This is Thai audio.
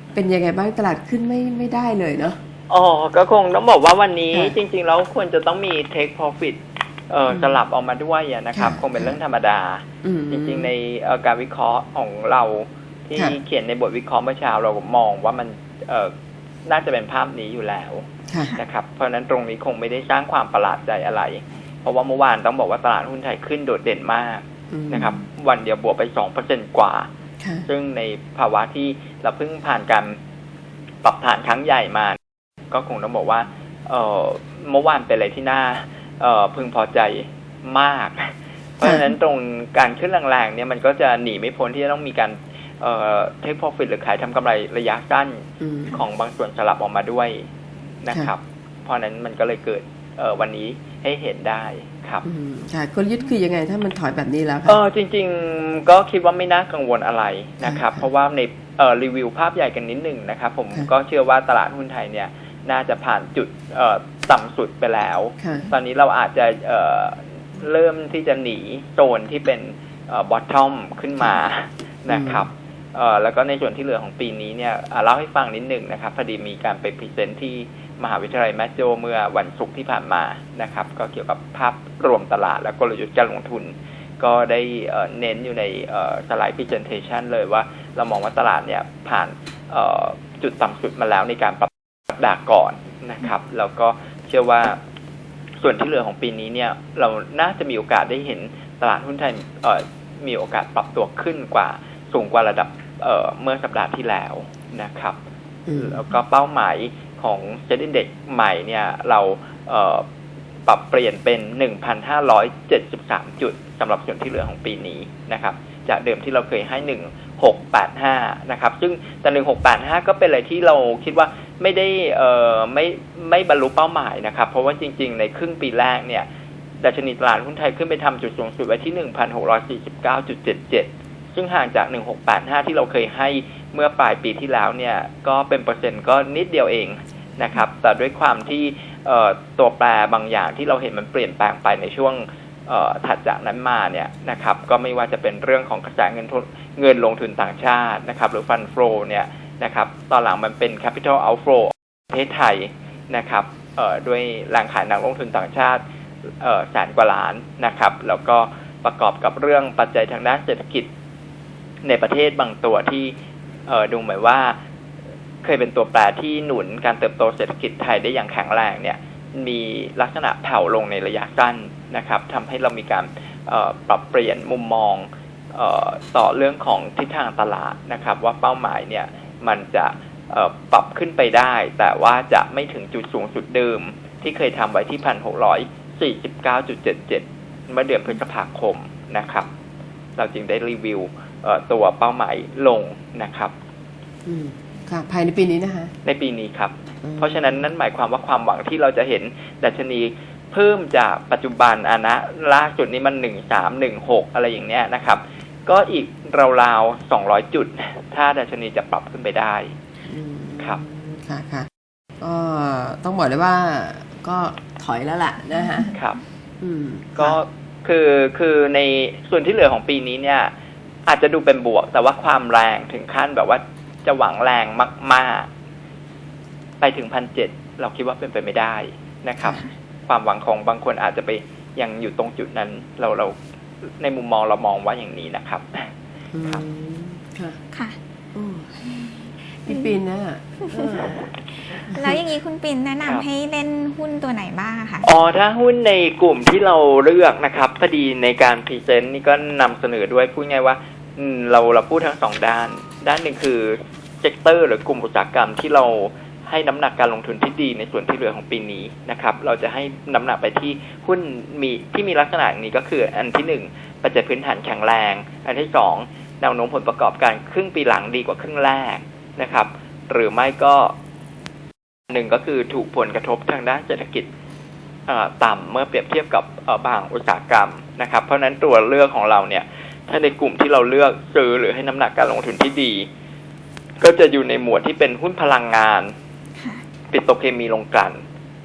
เป็นยังไงบ้างตลาดขึ้นไม่ไม่ได้เลยเนาะอ๋อก็คงต้องบอกว่าวันนี้ค่ะจริง ๆ แล้วควรจะต้องมี take profit เอ่ออมสลับออกมาด้วยอะนะครับค่ะคงเป็นเรื่องธรรมดาอืมจริง ๆ ในเอ่อการวิเคราะห์ของเราที่ค่ะเขียนในบทวิเคราะห์เมื่อเช้าเรามองว่ามันเอ่อน่าจะเป็นภาพนี้อยู่แล้วค่ะนะครับ เพราะฉะนั้นตรงนี้คงไม่ได้สร้างความประหลาดใจอะไร เพราะว่าเมื่อวานต้องบอกว่าตลาดหุ้นไทยขึ้นโดดเด่นมากอืมนะครับ วันเดียวบวกไปสองเปอร์เซ็นกว่าค่ะ ซึ่งในภาวะที่เราเพิ่งผ่านการปรับฐานครั้งใหญ่มา ก็คงต้องบอกว่าเอ่อเมื่อวานเป็นอะไรที่น่าเอ่อพึงพอใจมาก เพราะฉะนั้นตรงการขึ้นแรงๆเนี่ยมันก็จะหนีไม่พ้นที่จะต้องมีการเอ่อเทคโปรฟิตหรือขายทำกำไรระยะสั้นอืมของบางส่วนสลับออกมาด้วยนะครับ เพราะฉะนั้นมันก็เลยเกิดเอ่อวันนี้ ให้เห็นได้ครับอืมค่ะกลยุทธ์คือยังไงถ้ามันถอยแบบนี้แล้วเอค่ะอจริง ๆ ก็คิดว่าไม่น่ากังวลอะไรนะครับค่ะเพราะว่าในเอ่อรีวิวภาพใหญ่กันนิดหนึ่งนะครับ ผมค่ะก็เชื่อว่าตลาดหุ้นไทยเนี่ยน่าจะผ่านจุดเอ่อต่ำสุดไปแล้วค่ะตอนนี้เราอาจจะเอ่อเริ่มที่จะหนีโซนที่เป็นบอททอมขึ้นมานะครับเอ่อ แล้วก็ในส่วนที่เหลือของปีนี้เนี่ยเล่าให้ฟังนิดหนึ่งนะครับพอดีมีการไปพรีเซนต์ที่มหาวิทยาลัยแมสโจเมื่อวันศุกร์ที่ผ่านมานะครับ ก็เกี่ยวกับภาพรวมตลาดและกลยุทธ์การลงทุน ก็ได้เน้นอยู่ในสไลด์ presentation เลยว่าเรามองว่าตลาดเนี่ยผ่านจุดต่ำสุดมาแล้วในการปรับดาก่อนนะครับ แล้วก็เชื่อว่าส่วนที่เหลือของปีนี้เนี่ยเราน่าจะมีโอกาสได้เห็นตลาดหุ้นไทยมีโอกาสปรับตัวขึ้นกว่าสูงกว่าระดับ เอ่อเมื่อสัปดาห์ที่แล้วนะครับอืมแล้วก็เป้าหมายของเซ็นดี x ใหม่เนี่ย เราเอ่อปรับเปลี่ยนเป็น 1,573 จุดสำหรับส่วนที่เหลือของปีนี้นะครับ จากเดิมที่เราเคยให้ 1685 นะครับ ซึ่งแต่1685 ก็เป็นอะไรที่เราคิดว่าไม่ได้เอ่อไม่ไม่บรรลุเป้าหมายนะครับ เพราะว่าจริง ๆ ในครึ่งปีแรกเนี่ยดัชนีตลาดหุ้นไทยขึ้นไปทำจุดสูงสุดไว้ที่ 1,649.77 ซึ่งห่างจาก 1685 ที่เราเคยให้เมื่อปลายปีที่แล้วเนี่ยก็เป็นเปอร์เซ็นต์ก็นิดเดียวเองนะครับ แต่ด้วยความที่ตัวแปรบางอย่างที่เราเห็นมันเปลี่ยนแปลงไปในช่วงถัดจากนั้นมาเนี่ยนะครับก็ไม่ว่าจะเป็นเรื่องของกระแสเงินทุนเงินลงทุนต่างชาตินะครับ หรือฟันโฟเนี่ยนะครับตอนหลังมันเป็น capital outflow ประเทศไทยนะครับด้วยแรงขายนักลงทุนต่างชาติแสนกว่าล้านนะครับ แล้วก็ประกอบกับเรื่องปัจจัยทางด้านเศรษฐกิจ ในประเทศบางตัวที่เดูเหมือนว่าเคยเป็นตัวแปรที่หนุนการเติบโตเศรษฐกิจไทยได้อย่างแข็งแรงเนี่ยมีลักษณะแผ่วลงในระยะสั้นนะครับทำให้เรามีการปรับเปลี่ยนมุมมองออต่อเรื่องของทิศทางตลาดนะครับ ว่าเป้าหมายเนี่ยมันจะปรับขึ้นไปได้ แต่ว่าจะไม่ถึงจุดสูงสุดเดิม ที่เคยทำไว้ที่พันหกร้อยสี่สิบเก้าจุดเจ็ดเจ็ดเมื่อเดือนพฤษภาคมนะครับ เราจึงได้รีวิว ตัวเป้าหมายลงนะครับอืมค่ะภายในปีนี้นะคะ ในปีนี้ครับอืมเพราะฉะนั้นนั่นหมายความว่าความหวังที่เราจะเห็นดัชนีเพิ่มจากปัจจุบันอะนะล่าสุดนี้มันหนึ่งสามหนึ่งหกอะไรอย่างเนี้ยนะครับ ก็อีกราวๆสองร้อยจุด ถ้าดัชนีจะปรับขึ้นไปได้อืมครับค่ะค่ะก็ต้องบอกเลยว่าก็ถอยแล้วล่ะนะคะครับ อืมก็คือคือในส่วนที่เหลือของปีนี้เนี่ย อาจจะดูเป็นบวก แต่ว่าความแรงถึงขั้นแบบว่าจะหวังแรงมากๆ ไปถึงพันเจ็ดเราคิดว่าเป็นไปไม่ได้นะครับ ความหวังของบางคนอาจจะไปยังอยู่ตรงจุดนั้น เราเราในมุมมองเรามองว่าอย่างนี้นะครับอืมครับค่ะค่ะอืมพี่ปินนะเออแล้วอย่างนี้คุณปินแนะครับนำให้เล่นหุ้นตัวไหนบ้างอะคะอ๋อถ้าหุ้นในกลุ่มที่เราเลือกนะครับพอดีในการพรีเซนต์นี่ก็นำเสนอด้วยพูดง่ายว่า อืมเราเราพูดทั้งสองด้าน ด้านหนึ่งคือเซกเตอร์หรือกลุ่มอุตสาหกรรมที่เราให้น้ำหนักการลงทุนที่ดีในส่วนที่เหลือของปีนี้นะครับ เราจะให้น้ำหนักไปที่หุ้นมีที่มีลักษณะนี้ก็คือ อันที่หนึ่งปัจจัยพื้นฐานแข็งแรง อันที่สองแนวโน้มผลประกอบการครึ่งปีหลังดีกว่าครึ่งแรกนะครับ หรือไม่ก็หนึ่งก็คือถูกผลกระทบทางด้านเศรษฐกิจต่ำเมื่อเปรียบเทียบกับบางอุตสาหกรรมนะครับ เพราะฉะนั้นตัวเลือกของเราเนี่ย ถ้าในกลุ่มที่เราเลือกซื้อหรือให้น้ำหนักการลงทุนที่ดี ก็จะอยู่ในหมวดที่เป็นหุ้นพลังงานค่ะปิโตรเคมีลงกลั่น